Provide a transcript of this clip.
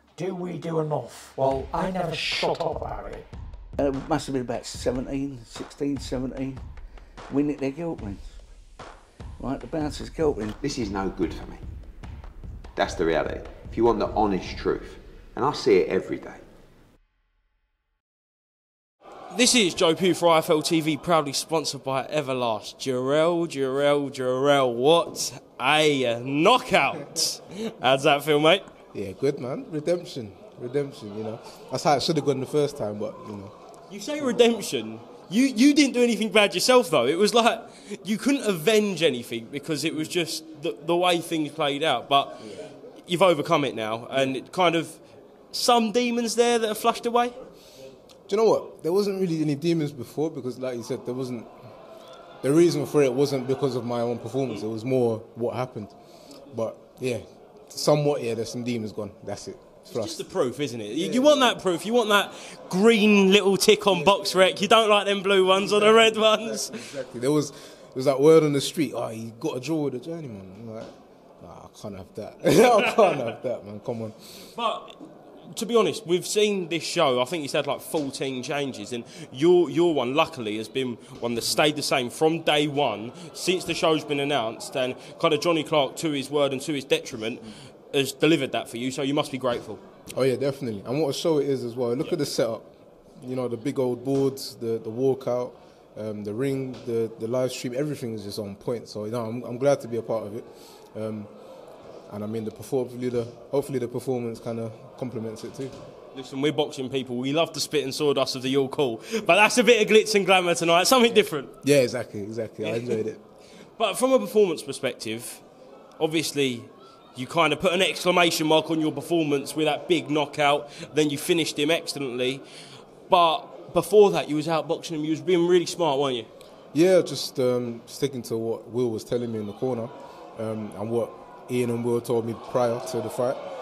Do we do enough? Well, I never shut up about it. Uh, it must have been about 17, 16, 17. We nicked their guilt rings. Right, the bouncers guilt rings. This is no good for me. That's the reality. If you want the honest truth, and I see it every day. This is Joe Pugh for IFL TV, proudly sponsored by Everlast. Jurell, Jurell, Jurell, what a knockout! How's that feel, mate? Yeah, good man. Redemption, redemption. You know, that's how it should have gone the first time, but you know. You say redemption. You you didn't do anything bad yourself though. It was like you couldn't avenge anything because it was just the, the way things played out. But you've overcome it now, and it kind of some demons there that are flushed away. Do you know what? There wasn't really any demons before because, like you said, there wasn't. The reason for it wasn't because of my own performance. It was more what happened. But yeah, somewhat. Yeah, there's some demons gone. That's it. It's just the proof, isn't it? You, you want that proof. You want that green little tick on BoxRec. You don't like them blue ones or the red ones. Exactly. There was there was that word on the street. Oh, you got a draw with a journeyman. I'm like, nah, I can't have that. I can't have that, man. Come on. But to be honest, we've seen this show. I think he's had like 14 changes, and your your one, luckily, has been one that stayed the same from day one since the show's been announced. And kind of Johnny Clark, to his word and to his detriment, has delivered that for you. So you must be grateful. Oh yeah, definitely. And what a show it is as well. Look at the setup. You know, the big old boards, the the walkout, um, the ring, the the live stream. Everything is just on point. So you know, I'm, I'm glad to be a part of it. Um, and I mean, the hopefully the hopefully the performance kind of complements it too. Listen, we're boxing people. We love the spit and sawdust of the York Hall, but that's a bit of glitz and glamour tonight. Something different. Yeah, exactly, exactly. I enjoyed it. But from a performance perspective, obviously, you kind of put an exclamation mark on your performance with that big knockout. Then you finished him excellently. But before that, you was out boxing him. You was being really smart, weren't you? Yeah, just um, sticking to what Will was telling me in the corner um, and what Ian and Will told me prior to the fight.